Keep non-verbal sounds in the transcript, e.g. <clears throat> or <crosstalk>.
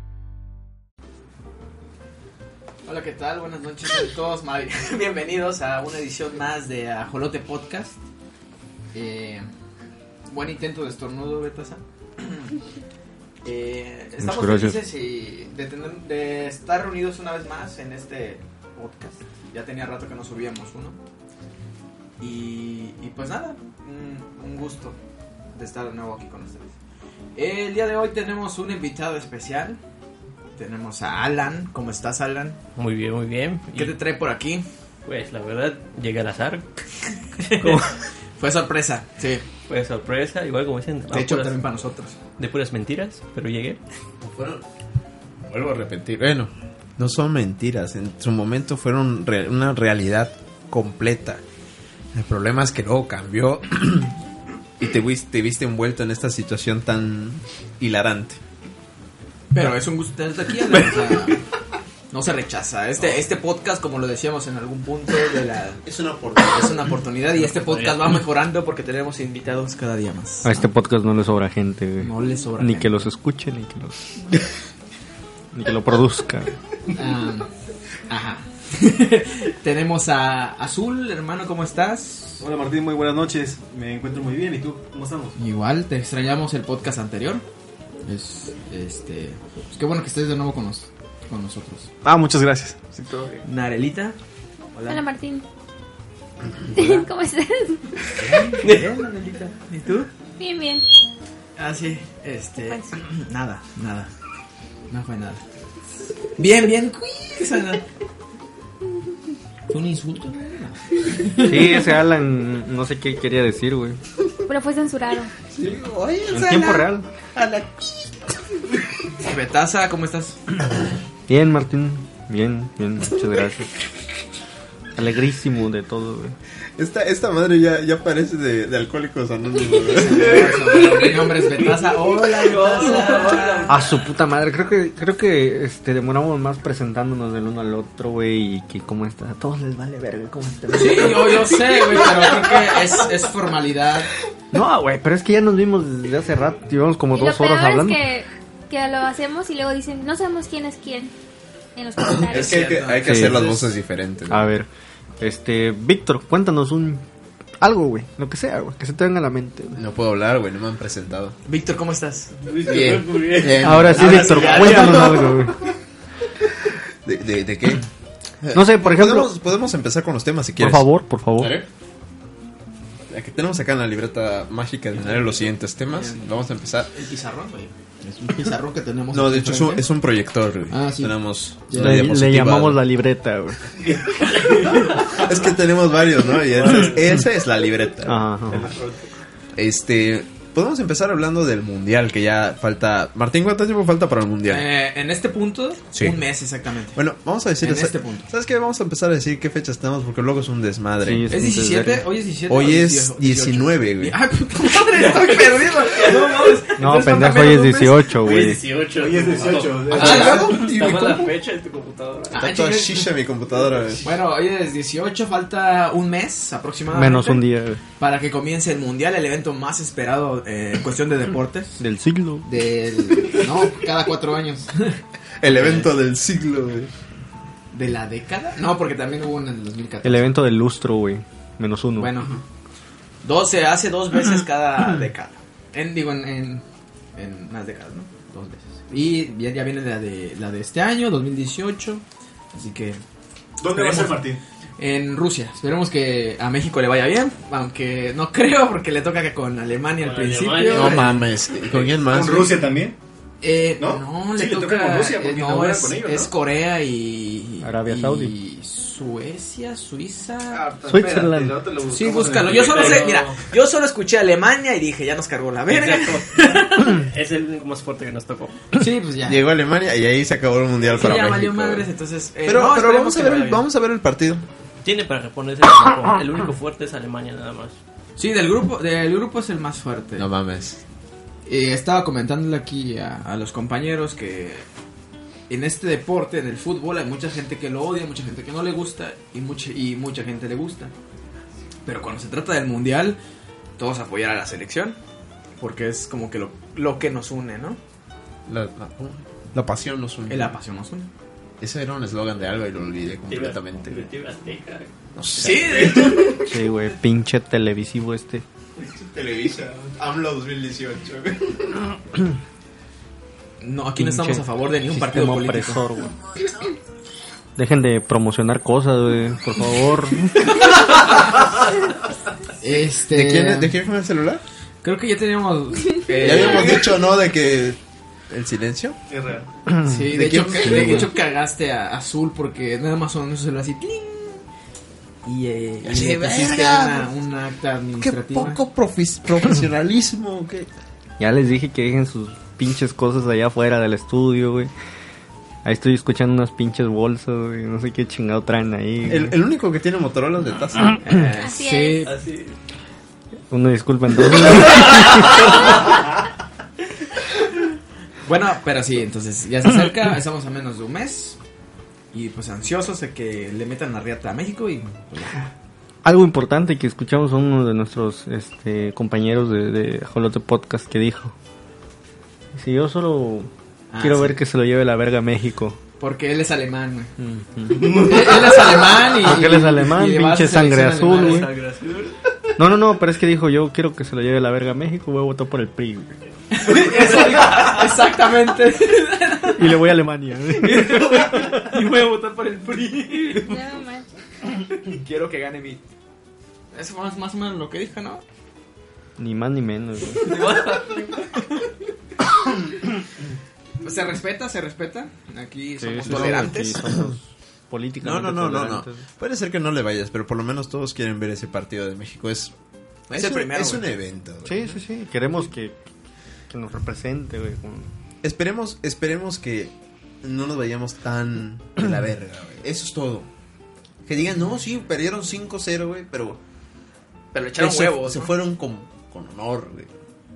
Hola, ¿qué tal? Buenas noches a todos. Ma- <laughs> Bienvenidos a una edición más de Ajolote Podcast. Eh, buen intento de estornudo, Betasa. <clears throat> Eh, estamos Muchas gracias. felices y de, tener- de estar reunidos una vez más en este podcast. Ya tenía rato que no subíamos uno. Y, y pues nada, un, un gusto de estar de nuevo aquí con ustedes. El día de hoy tenemos un invitado especial. Tenemos a Alan. ¿Cómo estás, Alan? Muy bien, muy bien. ¿Qué Y, te trae por aquí? Pues la verdad, llegué al azar. Como- Fue sorpresa, sí. De fue sorpresa, igual como dicen, a hecho, puras- también para nosotros. de puras mentiras, pero llegué. Fueron- Vuelvo a repetir. Bueno, no son mentiras. En su momento fueron re- una realidad completa. El problema es que luego cambió <clears throat> y te, vis- te viste envuelto en esta situación tan hilarante. Pero es un gusto tenerte aquí, Alan, o sea, <laughs> no se rechaza. Este, este podcast, como lo decíamos en algún punto, de la, Es una oportunidad. es una oportunidad y este podcast va mejorando porque tenemos invitados cada día más. A este podcast no le sobra gente, güey. No les sobra. ni gente. que los escuche, ni que los. <laughs> ni que lo produzca. Ah, ajá. <laughs> tenemos a Azul, hermano, ¿cómo estás? Hola Martín, muy buenas noches. Me encuentro muy bien. ¿Y tú? ¿Cómo estamos? Igual, te extrañamos el podcast anterior. Es, este, pues qué bueno que estés de nuevo con, nos- con nosotros. Ah, muchas gracias. Sí, todo bien. Narelita. Hola, Martín. <laughs> ¿Cómo estás? ¿Y tú? Bien, bien. Ah, sí, este. Pues. <clears throat> Nada, nada. No fue nada. Bien, bien. O sea, no- Fue un insulto, ¿no? No. Sí, ese Alan, no sé qué quería decir, güey. Pero fue censurado. En tiempo real. Betaza, ¿cómo estás? Bien, Martín. Bien, bien, muchas gracias. Alegrísimo de todo, güey. Esta, esta madre ya, ya parece de, de alcohólicos anónimos. <laughs> Mi nombre es Betaza. <laughs> Hola, Betaza. Hola. A su puta madre, creo que, creo que este, demoramos más presentándonos del uno al otro, güey, y que cómo está. A todos les vale verga cómo está. Sí, yo, yo sé, güey, pero creo que es, es formalidad. No, güey, pero es que ya nos vimos desde hace rato, llevamos como y lo dos peor horas hablando. es que, que lo hacemos y luego dicen, no sabemos quién es quién <laughs> en los comentarios. es que hay que, hay que Sí. hacer las voces diferentes. ¿no? A ver, este, Víctor, cuéntanos un algo, güey, lo que sea, güey, que se te venga a la mente. güey. No puedo hablar, güey, no me han presentado. Víctor, ¿cómo estás? Bien, bien. Ahora sí, Víctor, ya, cuéntanos algo, güey. ¿De, de, de qué? No sé, por ejemplo, Podemos, podemos empezar con los temas si por quieres. favor, por favor. ¿Vale? Aquí tenemos acá en la libreta mágica de tener los siguientes temas. Vamos a empezar. El pizarrón, güey. Es un pizarrón que tenemos. No, aquí de hecho es un, enfrente. es un proyector. güey. Ah, sí. Tenemos una Le, le diapositiva. llamamos la libreta, güey. Es que tenemos varios, ¿no? <laughs> Y esa es, esa es la libreta. Ajá, ajá. Este, podemos empezar hablando del mundial que ya falta. Martín, ¿cuánto tiempo falta para el mundial? Eh, en este punto, Sí. un mes exactamente. Bueno, vamos a decir en esa- este punto. ¿Sabes qué? Vamos a empezar a decir qué fechas tenemos porque luego es un desmadre. Sí, ¿Es 17? ¿Hoy es 17? Hoy o es 19, güey. ¡Ay, puta madre! ¡Estoy <laughs> perdido! No mames. No, Entonces, pendejo, falta hoy menos de es un mes. 18, güey. Hoy es 18. Ah, ¿luego? Está mal la Ah, fecha en tu computadora. Ah, Está toda chinga. shisha mi computadora, güey. Bueno, hoy es 18, falta un mes aproximadamente. Menos un día güey, Para que comience el mundial, el evento más esperado eh, en cuestión de deportes. del siglo. Del. No, cada cuatro años. <laughs> El evento del siglo, güey. ¿De la década? No, porque también hubo uno en el 2014. El evento del lustro, güey. Menos uno. Bueno, dos se hace dos veces <clears throat> cada década. En, digo, en, en, en unas décadas, ¿no? Dos veces. Y ya, ya viene la de, la de este año, 2018. Así que ¿Dónde va a ser Esperemos. Martín? en Rusia. Esperemos que a México le vaya bien. Aunque no <laughs> creo, porque le toca con Alemania al principio. No Eh, mames. ¿Con quién más? ¿Con güey? Rusia también? eh, ¿No? no, Sí, le, toca, con Rusia. porque no, ahora es, con ellos, es ¿no? Corea y. Arabia y Saudí. Suecia, Suiza. Switzerland. Sí, búscalo. Yo solo sé, Pero- mira, yo solo escuché Alemania y dije, ya nos cargó la verga. <laughs> Exacto. es el único más fuerte que nos tocó. Sí, pues ya. Llegó a Alemania y ahí se acabó el mundial Sí, para ya México. valió madres, entonces. eh, Pero, no, pero esperemos vamos, a que ver el, vaya bien. vamos a ver el partido. Tiene para reponerse el grupo. El único fuerte es Alemania nada más. Sí, del grupo, del grupo es el más fuerte. No mames. Eh, estaba comentándole aquí a, a los compañeros que en este deporte, en el fútbol, hay mucha gente que lo odia, mucha gente que no le gusta y mucha, y mucha gente le gusta. Pero cuando se trata del mundial, todos apoyar a la selección. Porque es como que lo, lo que nos une, ¿no? La, la- la pasión nos une. La pasión nos une. Ese era un eslogan de algo y lo olvidé De completamente. TV Azteca. No sé. Sí, de hecho. Sí, güey, pinche televisivo este. Televisa, AMLO 2018. No, aquí no Pinche estamos a favor de ningún partido sistema político. opresor, güey. Dejen de promocionar cosas, güey, por favor. Este, ¿De quién, es- ¿De quién fue el celular? Creo que ya teníamos... <laughs> Ya eh, habíamos dicho, ¿no? De que. ¿El silencio? Es real. Sí, de, ¿De hecho, quién? ca- Sí, de güey. hecho cagaste a Azul porque nada más sonó eso, se lo así. tling. Y, eh, y Así, le pusiste "Verga, una, una acta Qué administrativa. poco profis- profesionalismo. ¿qué? Ya les dije que dejen sus pinches cosas allá afuera del estudio, güey. Ahí estoy escuchando unas pinches bolsas, güey. No sé qué chingado traen ahí. güey. El, el único que tiene Motorola de taza. Eh, Así sí, Así. Una disculpa, entonces. Bueno, pero sí, entonces ya se acerca, estamos a menos de un mes. Y pues ansiosos de que le metan la riata a México y <laughs> Algo importante que escuchamos a uno de nuestros este, compañeros de, de Jolote Podcast que dijo. Si yo solo Ah, quiero sí. ver que se lo lleve la verga a México. porque él es alemán. güey. <laughs> él es alemán y Porque él es alemán, le va a pinche su selección sangre azul, alemana. güey. No, no, no, pero es que dijo yo quiero que se lo lleve la verga a México, voy a votar por el PRI. güey. <laughs> Exact- <laughs> Exactamente. Y le voy a Alemania. güey. <laughs> y voy a votar por el PRI. No manches. Quiero que gane mi. Eso fue más, más o menos lo que dije, ¿no? ni más ni menos. güey. Se respeta, se respeta. Aquí somos Sí, sí, tolerantes. sí, somos políticamente No, no, no, no, no. tolerantes. Puede ser que no le vayas, pero por lo menos todos quieren ver ese partido de México. Es, Es es el un, primero, es güey. un evento. güey. Sí, sí, sí. Queremos que, que nos represente, güey. con- Esperemos, esperemos que no nos vayamos tan de la verga, güey. Eso es todo. Que digan, no, sí, perdieron 5-0, güey, pero Pero le echaron se, huevos. se ¿no? fueron con, con honor, güey.